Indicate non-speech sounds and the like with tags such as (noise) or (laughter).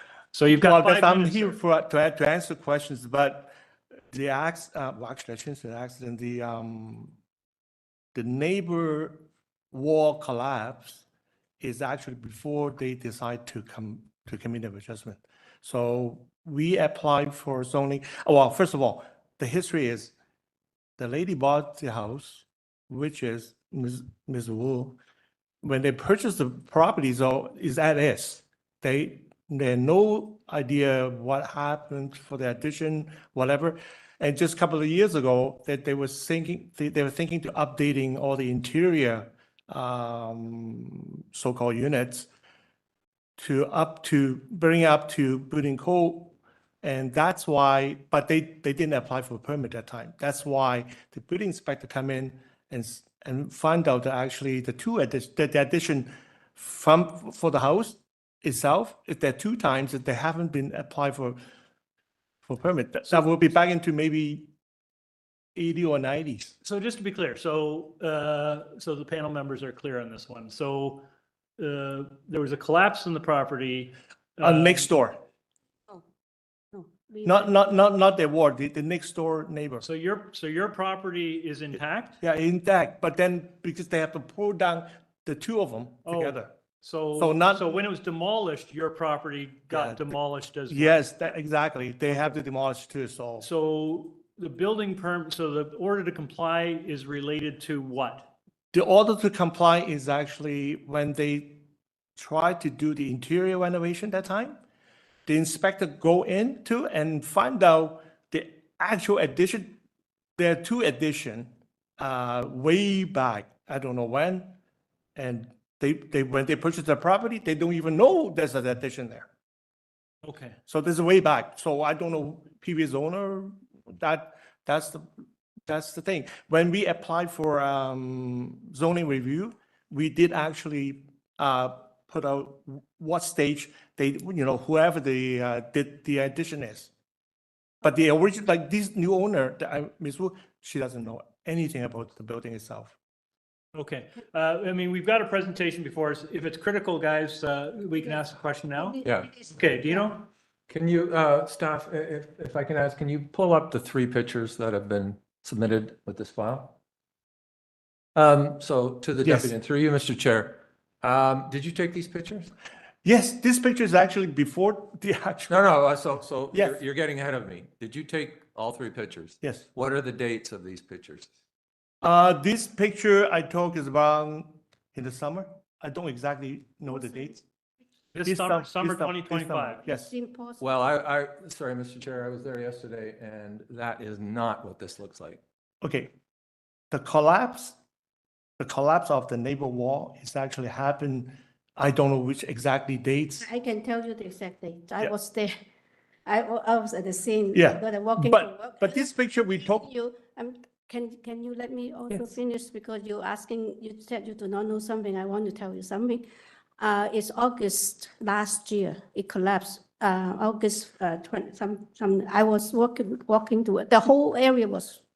So you've well, got but five I'm minutes. here for, to, to answer questions, but the acts, uh, well, actually, I changed the accident, the, um, the neighbor wall collapse is actually before they decide to come, to commit an adjustment. So we applied for zoning, oh, well, first of all, the history is the lady bought the house, which is Ms. Ms. Wu. When they purchased the property, so is at S. They, they had no idea what happened for the addition, whatever. And just a couple of years ago, that they were thinking, they, they were thinking to updating all the interior, um, so-called units to up to, bring up to building code. And that's why, but they, they didn't apply for a permit that time. That's why the building inspector come in and, s- and find out that actually the two addition, that the addition from, for the house itself, if there are two times that they haven't been applied for, for permit, that, that will be back into maybe eighty or nineties. So just to be clear, so, uh, so the panel members are clear on this one. So uh, there was a collapse in the property. Uh, um, next door, No, we not, had- not, not, not their ward, the, the next door neighbor. So your, so your property is intact? Yeah, intact, but then because they have to pull down the two of them Oh, together. So, So not- so when it was demolished, your property Yeah, got the- demolished as, Yes, that, exactly. They have to demolish too, so. so the building perm, so the order to comply is related to what? The order to comply is actually when they try to do the interior renovation that time, the inspector go into and find out the actual addition, there are two addition, uh, way back, I don't know when. And they, they, when they purchase the property, they don't even know there's an addition there. Okay, So this is way back. So I don't know previous owner, that, that's the, that's the thing. When we applied for um, zoning review, we did actually uh, put out what stage they, you know, whoever the, uh, did the addition is. But the original, like this new owner, the, uh, Ms. Wu, she doesn't know anything about the building itself. okay. Uh, I mean, we've got a presentation before us. If it's critical, guys, uh, we can ask a question now. it- Yeah. it is- Okay, Dino? Can you, uh, staff, i- if, if I can ask, can you pull up the three pictures that have been submitted with this file? Um, so to the Yes. deputy, and through you, Mr. Chair, um, did you take these pictures? Yes, this picture is actually before the (laughs) actual, No, no, uh, so, so you're, Yes. you're getting ahead of me. Did you take all three pictures? yes. What are the dates of these pictures? Uh, this picture I took is around in the summer. I don't exactly know the dates. This summer, sum- summer this sum- this summer, 2025. Yes, It's impossible. Well, I, I, sorry, Mr. Chair, I was there yesterday and that is not what this looks like. okay. The collapse, the collapse of the neighbor wall is actually happened, I don't know which exactly dates. I can tell you the exact date. I Yeah. was there. (laughs) I, wa- I was at the scene. Yeah, But I'm walking to But, work. but this picture we took, You, um, can, can you let me also finish because you're asking, you said you do not know something. I want to tell you something. Uh, it's August last year, it collapsed. Uh, August, uh, twenty, some, some, I was walking, walking to, work. the whole area was